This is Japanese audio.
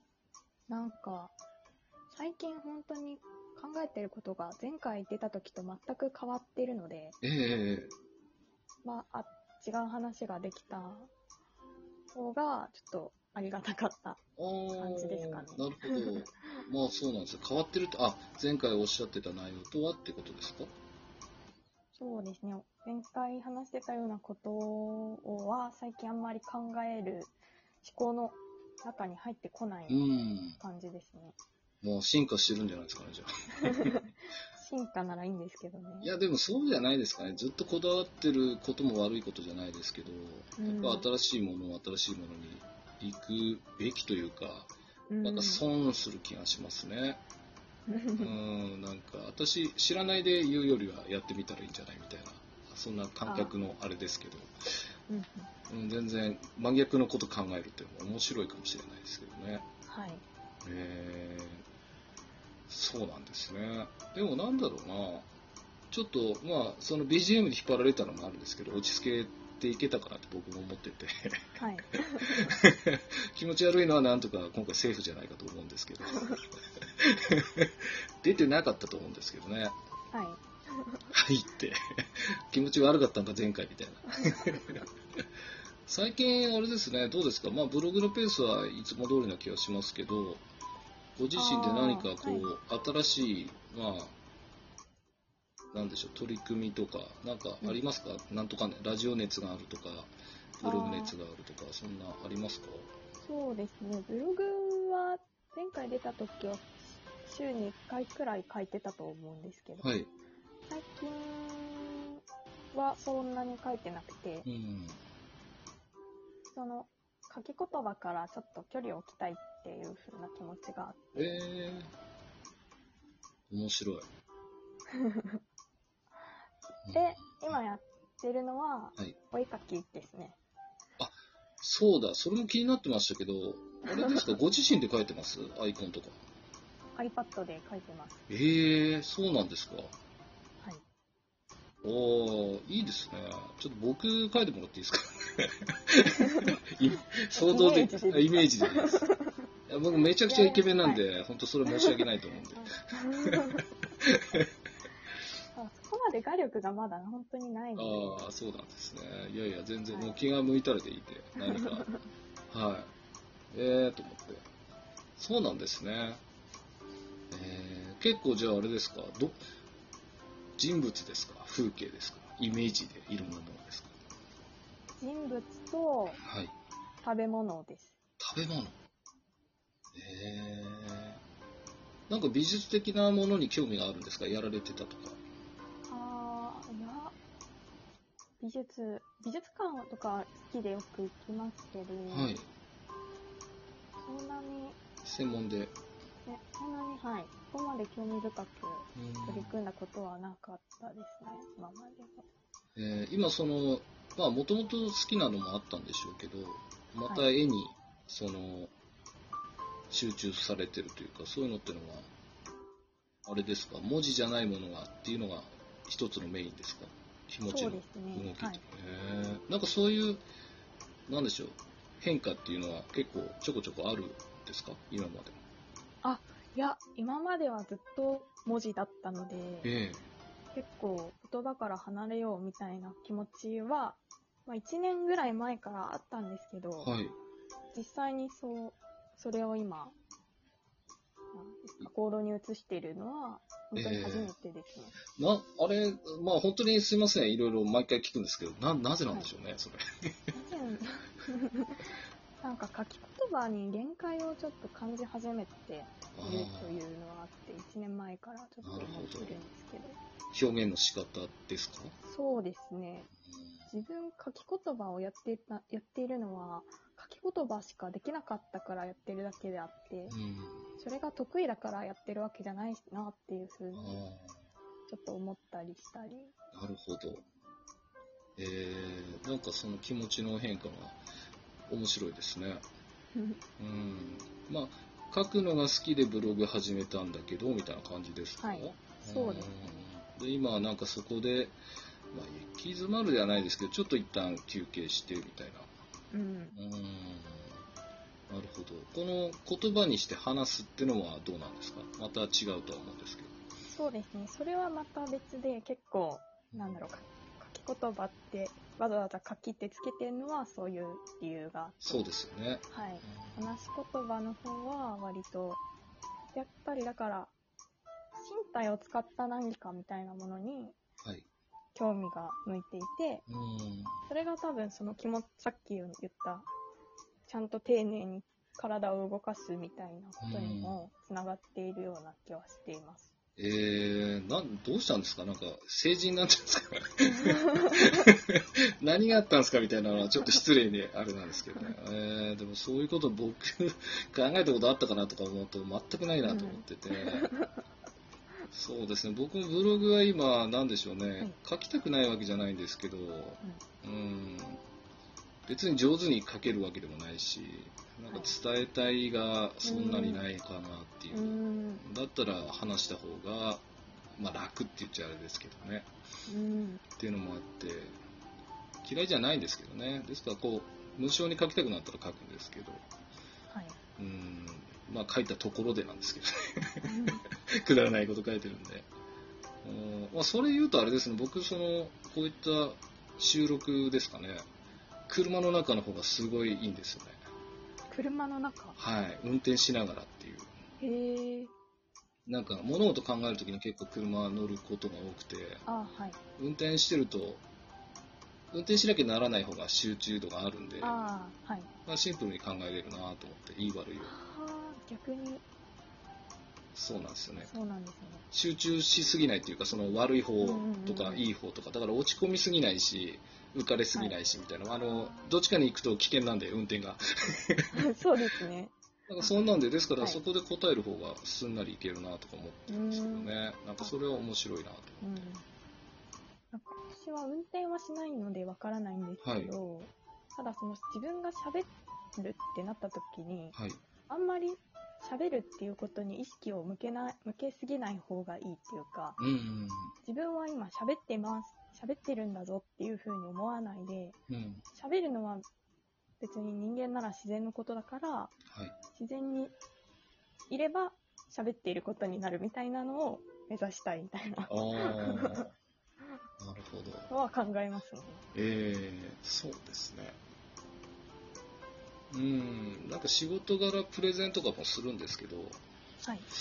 なんか、最近本当に考えてることが前回出た時と全く変わってるので、えええまあ、あ違う話ができた方が、ちょっとありがたかった。えああ、感じですかねなるほど。まあそうなんですよ。変わってると、あ、前回おっしゃってた内容とはってことですか。そうですね。前回話してたようなことは、最近あんまり考える思考の中に入ってこないうなん感じですね。もう進化してるんじゃないですかね、じゃあ。進化ならいいんですけどね。いや、でもそうじゃないですかね。ずっとこだわってることも悪いことじゃないですけど、うんやっぱ新しいものは新しいものに行くべきというか、うんなんか損する気がしますね。うん、なんか私、知らないで言うよりはやってみたらいいんじゃないみたいな、そんな感覚のあれですけど、うんうんうん、全然真逆のこと考えるって面白いかもしれないですけどね。はい。えーそうなんですね。でもなんだろうな、ちょっと、まあ、その BGM に引っ張られたのもあるんですけど、落ち着けていけたかなって僕も思って て、はい。気持ち悪いのはなんとか今回セーフじゃないかと思うんですけど、 出てなかったと思うんですけどね、はい。はいって、気持ち悪かったんか前回みたいな。最近、あれですね、どうですか、まあ、ブログのペースはいつも通りな気がしますけど、ご自身で何かこう、新しい、まあ、なんでしょう、取り組みとか、なんかありますか、なんとかね、ラジオ熱があるとか、ブログ熱があるとか、そんなありますかそうですね。ブログは前回出た時は週に1回くらい書いてたと思うんですけど、はい。最近はそんなに書いてなくて、うん。その書き言葉からちょっと距離を置きたいっていう風な気持ちがあっえー、面 白い。て、今やってるのははいお絵描きですね。そうだ、それも気になってましたけど、あれ ですか、ご自身で書いてますアイコンとか。 iPad で描いてます。えー、そうなんですか。 はい。おー、いいですね。ちょっと僕書いてもらっていいですか い想像で、イイメージですかメージでいいです。いや僕めちゃくちゃイケメンなんで、本当それ申し訳ないと思うんで。あそこまで画力がまだ本当にないので、ああ、そうなんですね。いやいや、全然、もう気が向いたらでいいんで、何 か。はい。えーと思って。そうなんですね。えー、結構じゃああれですか、ど、人物ですか風景ですかイメージでいろんなものですか人物とはい。食べ物です。食べ物。えー、なんか美術的なものに興味があるんですかやられてたとか。ああ、いや、美術、美術館とか好きでよく行きますけど、はい。そんなに、ね、専門で。そんなに、はい、そこまで興味深くうん取り組んだことはなかったですね、今までは。えー今そのまあもともと好きなのもあったんでしょうけどまた絵にその集中されてるというかそういうのってのはあれですか文字じゃないものがっていうのが一つのメインですか気持ちそうの動できすとね、か、はい。へーなんかそういうなんでしょう変化っていうのは結構ちょこちょこあるんですか今までもいや、今まではずっと文字だったので、え結構言葉から離れようみたいな気持ちは、まあ、1年ぐらい前からあったんですけど、えはい実際にそう、それを今、行動に移しているのは、本当に初めてですね。なあれまあ本当にすいませんいろいろ毎回聞くんですけどななぜなんでしょうね、それ以前なんか書き言葉に限界をちょっと感じ始めているあとーいうのがあって、1年前からちょっと思ってるんですけど、表現の仕方ですか、そうですね。自分書き言葉をやっていた、やっているのは、書き言葉しかできなかったからやってるだけであって、うん、それが得意だからやってるわけじゃないなっていうふうあにちょっと思ったりしたり。あなるほど、えー、なんかその気持ちの変化が面白いですね、うん、まあ書くのが好きでブログ始めたんだけどみたいな感じですか、はいそうですねうんで今はなんかそこで、まあ、行き詰まるではないですけどちょっと一旦休憩してみたいなうん。うんと、この言葉にして話すってのはどうなんですかまた違うとは思うんですけど。そうですね。それはまた別で、結構、なんだろうか、書き言葉って、わざわざ書きってつけてるのは、そういう理由が。そうですよね。はい。話し言葉の方は割とやっぱりだから身体を使った何かみたいなものにはい。興味が向いていてうん。それが多分その気持ちさっき言ったちゃんと丁寧に体を動かすみたいなことにもつながっているような気はしています。えー、なん、どうしたんですかなんか、成人になったんですか 何があったんですかみたいなのは、ちょっと失礼であれなんですけどね。えー、でもそういうこと僕、考えたことあったかなとか思うと、全くないなと思ってて。そうですね、僕もブログは今、なんでしょうね、い書きたくないわけじゃないんですけど、うん、別に上手に書けるわけでもないし、なんか伝えたいがそんなにないかなっていううーん、だったら話した方が、まあ、楽って言っちゃあれですけどねうん、っていうのもあって嫌いじゃないんですけどねですからこう無償に書きたくなったら書くんですけど はい。うんまあ書いたところでなんですけどね くだらないこと書いてるんでうん、まあ、それ言うとあれですね僕そのこういった収録ですかね車の中の方がすごいいいんですよね車の中。はい運転しながらっていうへえ。なんか物事考えるときに結構車乗ることが多くてあ、はい。運転してると運転しなきゃならない方が集中度があるんでああ、はい。まあ、シンプルに考えれるなと思っていい悪いをはあ、逆にそうなんですよねそうなんですね。集中しすぎないっていうかその悪い方とうんうんかうんいい方とかだから落ち込みすぎないし浮かれすぎないしみたいな、あのどっちかに行くと危険なんで運転が そうですね。なんかそんなんでですからはいそこで答える方がすんなりいけるなとか思ってるんですけどねなんかそれは面白いなとうん。なんか私は運転はしないのでわからないんですけど、ただその自分が喋るってなった時に、はいあんまり喋るっていうことに意識を向けない、向けすぎない方がいいっていうか、うん自分は今喋ってます、喋ってるんだぞっていうふうに思わないで、うんうん喋るのは別に人間なら自然のことだから、はい自然にいれば喋っていることになるみたいなのを目指したいみたいなあ あなるほどのは考えますね。えー、そうですね。うん、なんか仕事柄プレゼンとかもするんですけど、はい。